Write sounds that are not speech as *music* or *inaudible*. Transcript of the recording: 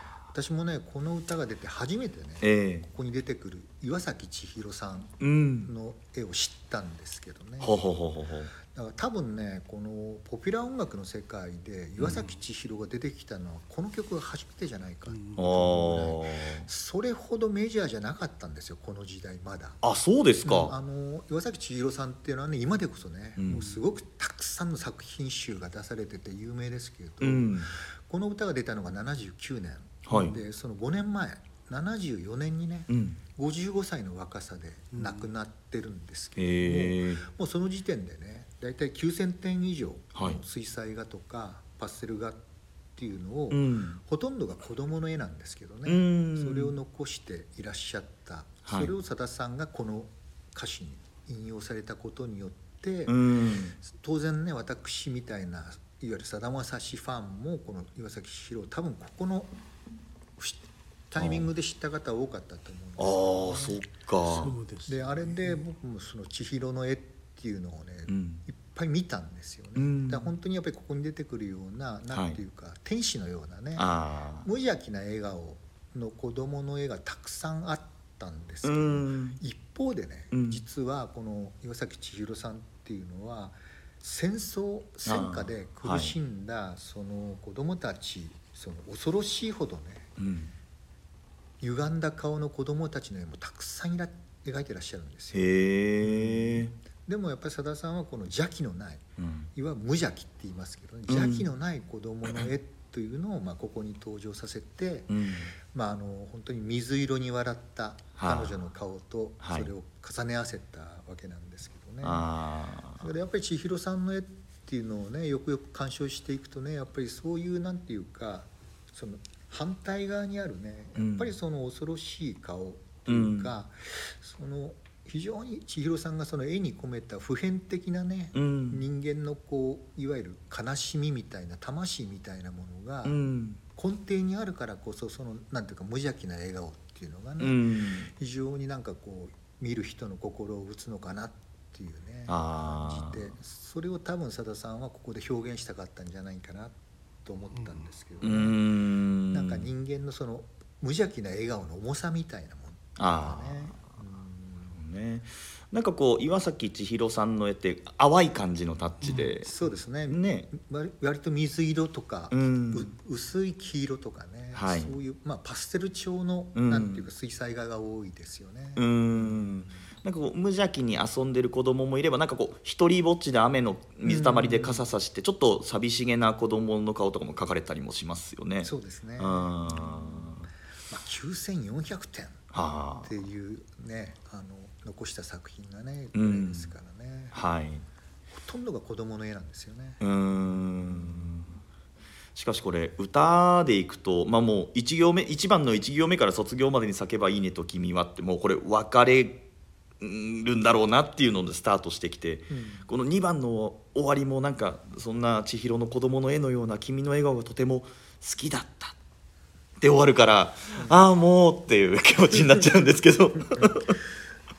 私もねこの歌が出て初めてね、ええここに出てくる岩崎千尋さんうんの絵を知ったんですけどねほうほうほうほうほうだから多分ねこのポピュラー音楽の世界で岩崎千尋が出てきたのはこの曲が初めてじゃないか、あーそれほどメジャーじゃなかったんですよこの時代まだ。あそうですうんあか、の岩崎千尋さんっていうのはね今でこそね、うんもうすごくたくさんの作品集が出されてて有名ですけれうど、んこの歌が出たのが79年、はいでその5年前74年にね、うん、 55歳の若さで亡くなってるんですけれども、ええもうその時点でね大体9,000点以上はいの水彩画とかパステル画っていうのを、うんほとんどが子供の絵なんですけどね、うんそれを残していらっしゃった、はいそれをさださんがこの歌詞に引用されたことによって、うん当然ね私みたいないわゆるさだまさしファンもこの岩崎宏多分ここのしタイミングで知った方多かったとあ思うんあですそっかそうですであれで僕もその千尋の絵っていうのをね、うんいっぱい見たんですよね、うんだから本当にやっぱりここに出てくるようななんていうか、天使のようなねあ無邪気な笑顔の子供の絵がたくさんあったんですあうけど、ん一方でね、うん実はこの岩崎千尋さんっていうのは戦争戦火で苦しんだその子供たち、その恐ろしいほどねうん歪んだ顔の子供たちの絵もたくさんいら描いてらっしゃるんですよへえでもやっぱりさださんはこの邪気のないうんいわゆる無邪気って言いますけど、ね、うん邪気のない子供の絵というのをまあここに登場させて、うんまあ、あの本当に水色に笑った彼女の顔とはいそれを重ね合わせたわけなんですけどね、あだからやっぱり千尋さんの絵っていうのをねよくよく鑑賞していくとねやっぱりそういうなんていうかその反対側にあるねうやんっぱりその恐ろしい顔というか、その非常に千尋さんがその絵に込めた普遍的なね、あうん人間のこういわゆる悲しみみたいな魂みたいなものが、うん根底にあるからこそそのなんていうか無邪気な笑顔っていうのがね、うん非常になんかこう見る人の心を打つのかなっていうねあ感じてそれを多分さださんはここで表現したかったんじゃないかなと思ったんですけどうね、んなんか人間のその無邪気な笑顔の重さみたいなものああがねねなんかこう岩崎千尋さんの絵って淡い感じのタッチうんで、そうですねね割割と水色とか、うんう薄い黄色とかね、はいそういう、まあ、パステル調の、うんなんていうか水彩画が多いですよね。うんなんかこう無邪気に遊んでる子供もいればなんかこう一人ぼっちで雨の水たまりで傘さしてちょっと寂しげな子供の顔とかも描かれたりもしますよね。そうですね、まあ、あ9400点あっていうねあの残した作品がねうこんれですからね、はいほとんどが子供の絵なんですよね。うんしかしこれ歌でいくと、まあ、もう一行目一番の1行目から卒業までに叫ばいいねと君はってもうこれ別れるんだろうなっていうのでスタートしてきて、この2番の終わりもなんかそんな千尋の子供の絵のような君の笑顔がとても好きだったって終わるから、ああもうっていう気持ちになっちゃうんですけど *laughs*